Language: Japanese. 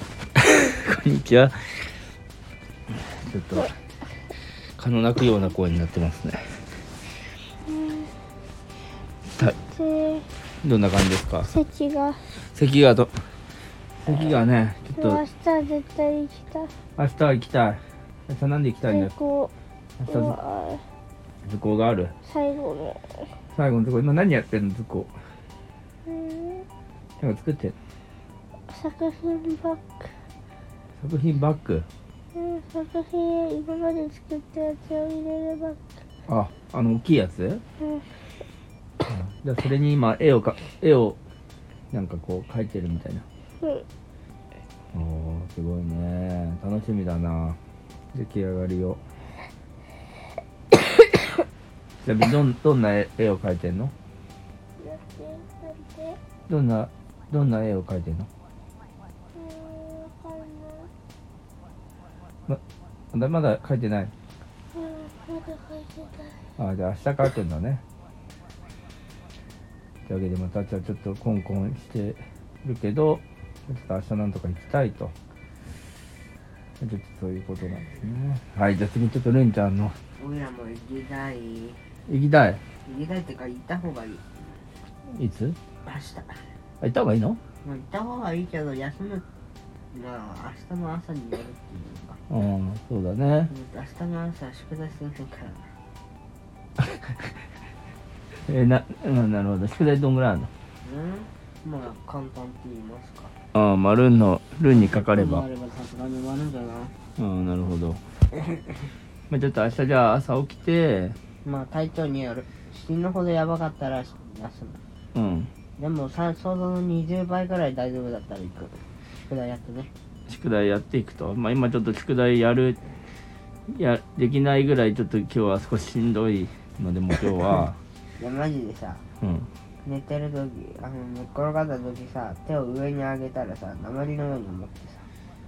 きはちょっと蚊の鳴くような声になってますねはいでどんな感じですか席が咳がと咳がねちょ明っと日絶対行きたい明日は行きたい明日なんで行きたいんだ最高明う日わ図工がある最後の最後の図工今何やってんの図工うんなんか作ってんの作品バッ作品バッググうん作品今まで作ったやつを入れるバッああの大きいやつグうんじゃあそれに今絵をか絵をなんかこう描いてるみたいなうんおーすごいね楽しみだな出来上がりをちなみにどんどんな絵絵を描いてんのだってだってどんなどんな絵を描いてんのうんわかんないまだまだ描いてないうんまだ書いてないあじゃあ明日描くんだねというわけでまたじゃあちょっとコンコンしてるけどちょっと明日なんとか行きたいとちょっとそういうことなんですねはいじゃあ次ちょっとるんちゃんの俺らも行きたい行行きたいきたいってか行った方がいいいつ明日あ行った方がいいのまあ行った方がいいけど休むまあ明日の朝にやるっていうかうんそうだね明日の朝宿題するからえーな、うん、なるほど宿題どんぐらいあるうんまあ簡単って言いますかのああまあルンのルンにかかれあばればさすがに終わるんじゃないうんなるほどまあちょっと明日じゃあ朝起きてまあ体調による死ぬほどやばかったら休うむんでもさ想像の20倍ぐらい大丈夫だったら行く宿題やってね宿題やっていくとまあ今ちょっと宿題やるやできないぐらいちょっと今日は少ししんどいのでもう今日 はいやマジでさうん寝てる時あの寝っ転がった時さ手を上に上げたらさ鉛のように思ってさ